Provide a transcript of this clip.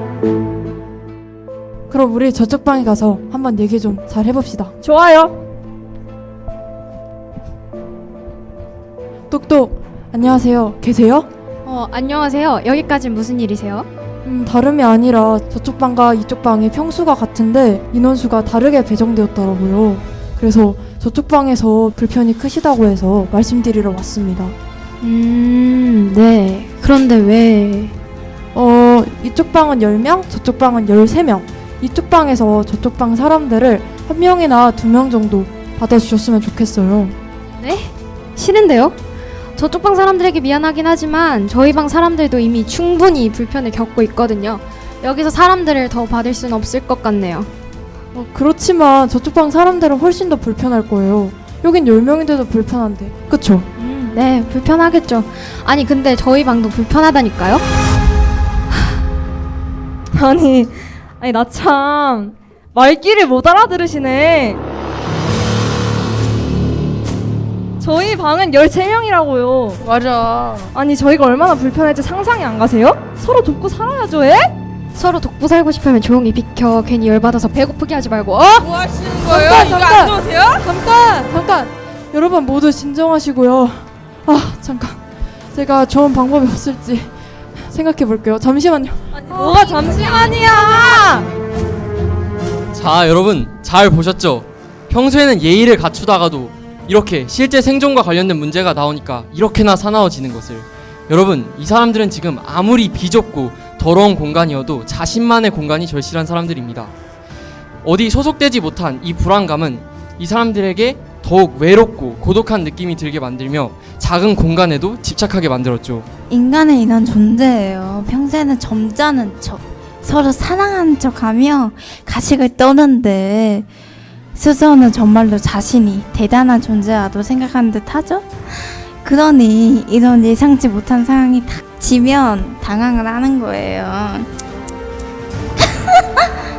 그럼 우리 저쪽 방에 가서 한번 얘기 좀 잘 해봅시다. 좋아요. 똑똑, 안녕하세요. 계세요? 어, 안녕하세요. 여기까지 무슨 일이세요? 음, 다름이 아니라 저쪽 방과 이쪽 방의 평수가 같은데 인원수가 다르게 배정되었더라고요. 그래서 저쪽 방에서 불편이 크시다고 해서 말씀드리러 왔습니다. 음, 네. 그런데 왜? 어, 이쪽 방은 10명, 저쪽 방은 13명. 이쪽 방에서 저쪽 방 사람들을 한 명이나 두 명 정도 받아주셨으면 좋겠어요. 싫은데요? 저쪽 방 사람들에게 미안하긴 하지만 저희 방 사람들도 이미 충분히 불편을 겪고 있거든요. 여기서 사람들을 더 받을 수는 없을 것 같네요. 어, 그렇지만 저쪽 방 사람들은 훨씬 더 불편할 거예요. 여긴 10명인데도 불편한데. 그쵸? 음, 네, 불편하겠죠. 아니, 근데 저희 방도 불편하다니까요? 아니, 아니 나 참 말귀를 못 알아들으시네. 저희 방은 13명이라고요. 맞아. 아니 저희가 얼마나 불편할지 상상이 안 가세요? 서로 돕고 살아야죠, 에? 서로 돕고 살고 싶으면 조용히 비켜. 괜히 열받아서 배고프게 하지 말고, 어? 뭐 하시는 거예요? 잠깐, 이거 잠깐. 안 좋으세요? 잠깐! 잠깐! 여러분 모두 진정하시고요. 아, 잠깐. 제가 좋은 방법이 없을지 생각해 볼게요. 잠시만요. 뭐가 잠시만이야! 자, 여러분 잘 보셨죠? 평소에는 예의를 갖추다가도 이렇게 실제 생존과 관련된 문제가 나오니까 이렇게나 사나워지는 것을. 여러분, 이 사람들은 지금 아무리 비좁고 더러운 공간이어도 자신만의 공간이 절실한 사람들입니다. 어디 소속되지 못한 이 불안감은 이 사람들에게 더욱 외롭고 고독한 느낌이 들게 만들며 작은 공간에도 집착하게 만들었죠. 인간은 이런 존재예요. 평소에는 점잖은 척, 서로 사랑하는 척하며 가식을 떠는데 스스로는 정말로 자신이 대단한 존재라도 생각하는 듯 하죠. 그러니 이런 예상치 못한 상황이 닥치면 당황을 하는 거예요.